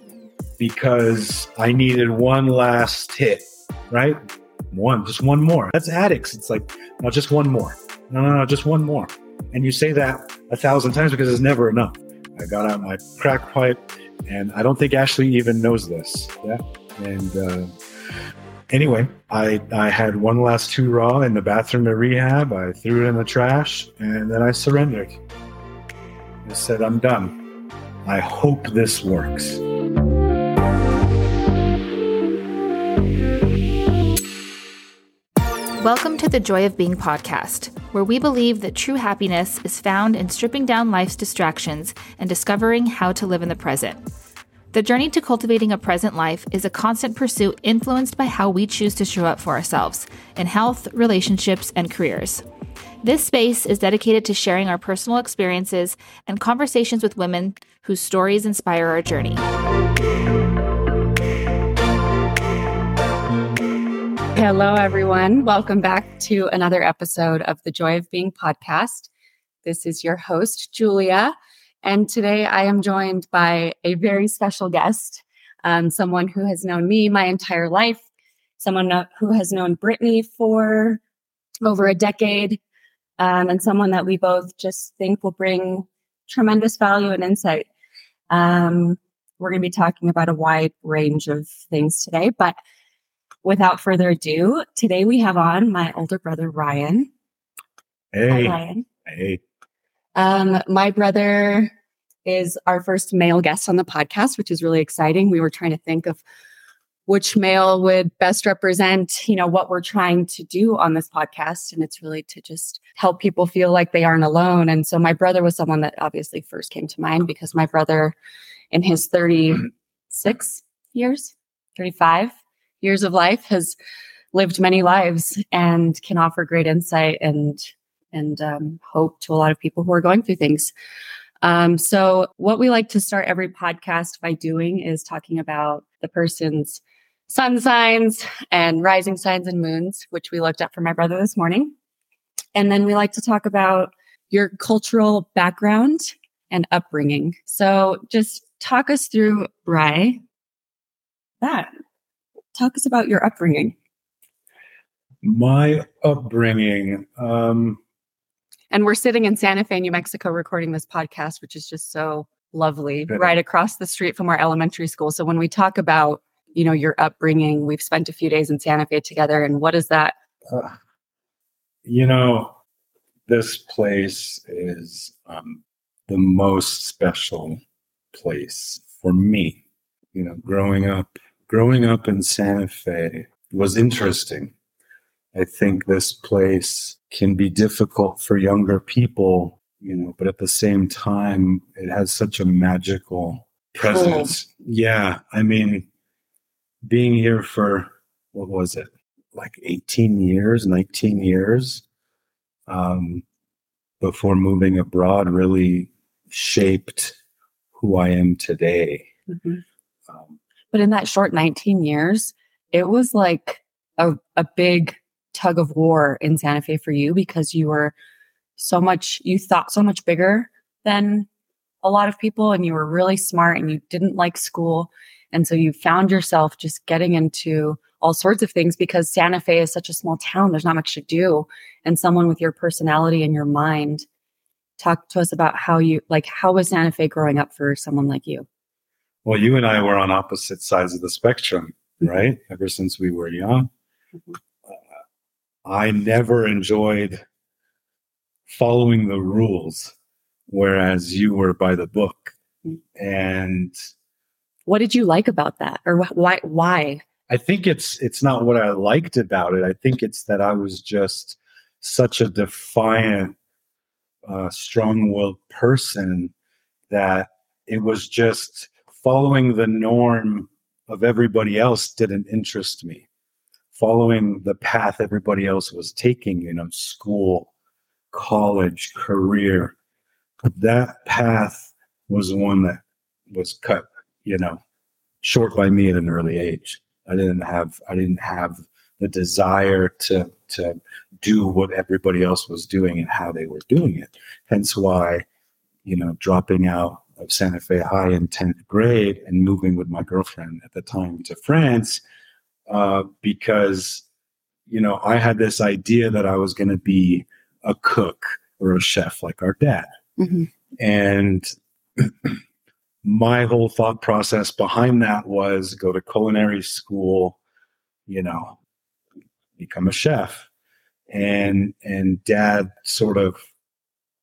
because I needed one last hit, right? One, just one more. That's addicts. It's like, no, just one more. No, no, no, just one more. And you say that a thousand times because it's never enough. I got out my crack pipe, and I don't think Ashley even knows this. Yeah. And uh, anyway, I I had one last two raw in the bathroom at rehab. I threw it in the trash, and then I surrendered. I said, I'm done. I hope this works. Welcome to the Joy of Being podcast, where we believe that true happiness is found in stripping down life's distractions and discovering how to live in the present. The journey to cultivating a present life is a constant pursuit influenced by how we choose to show up for ourselves in health, relationships, and careers. This space is dedicated to sharing our personal experiences and conversations with women whose stories inspire our journey. Hello, everyone. Welcome back to another episode of the Joy of Being podcast. This is your host, Julia. And today I am joined by a very special guest, um, someone who has known me my entire life, someone who has known Brittany for over a decade, um, and someone that we both just think will bring tremendous value and insight. Um, we're going to be talking about a wide range of things today, but without further ado, today we have on my older brother, Ryan. Hey. Hi, Ryan. Hey. Um, my brother is our first male guest on the podcast, which is really exciting. We were trying to think of which male would best represent, you know, what we're trying to do on this podcast. And it's really to just help people feel like they aren't alone. And so my brother was someone that obviously first came to mind because my brother in his 36 years, 35 years of life has lived many lives and can offer great insight and and um, hope to a lot of people who are going through things. Um, so, what we like to start every podcast by doing is talking about the person's sun signs and rising signs and moons, which we looked up for my brother this morning. And then we like to talk about your cultural background and upbringing. So, just talk us through, Bry, that talk us about your upbringing. My upbringing. Um, and we're sitting in Santa Fe, New Mexico, recording this podcast, which is just so lovely, right across the street from our elementary school. So when we talk about, you know, your upbringing, we've spent a few days in Santa Fe together. And what is that? Uh, you know, this place is um, the most special place for me. You know, growing up growing up in Santa Fe was interesting. I think this place can be difficult for younger people, you know, but at the same time, it has such a magical presence. Cool. Yeah. I mean, being here for what was it, like 18 years, 19 years um, before moving abroad really shaped who I am today. Mm-hmm. Um, but in that short 19 years, it was like a, a big tug of war in Santa Fe for you because you were so much, you thought so much bigger than a lot of people and you were really smart and you didn't like school. And so you found yourself just getting into all sorts of things because Santa Fe is such a small town. There's not much to do. And someone with your personality and your mind, talk to us about how you, like, how was Santa Fe growing up for someone like you? Well, you and I were on opposite sides of the spectrum, mm-hmm. right? Ever since we were young. Mm-hmm. I never enjoyed following the rules, whereas you were by the book. Mm-hmm. And what did you like about that, or why? Why? I think it's it's not what I liked about it. I think it's that I was just such a defiant, uh, strong-willed person that it was just following the norm of everybody else didn't interest me. Following the path everybody else was taking, you know, school, college, career, that path was one that was cut, you know, short by me at an early age. I didn't have I didn't have the desire to to do what everybody else was doing and how they were doing it. Hence why, you know, dropping out of Santa Fe High in 10th grade and moving with my girlfriend at the time to France uh, because, you know, I had this idea that I was going to be a cook or a chef like our dad. Mm-hmm. And my whole thought process behind that was go to culinary school, you know, become a chef. And and dad sort of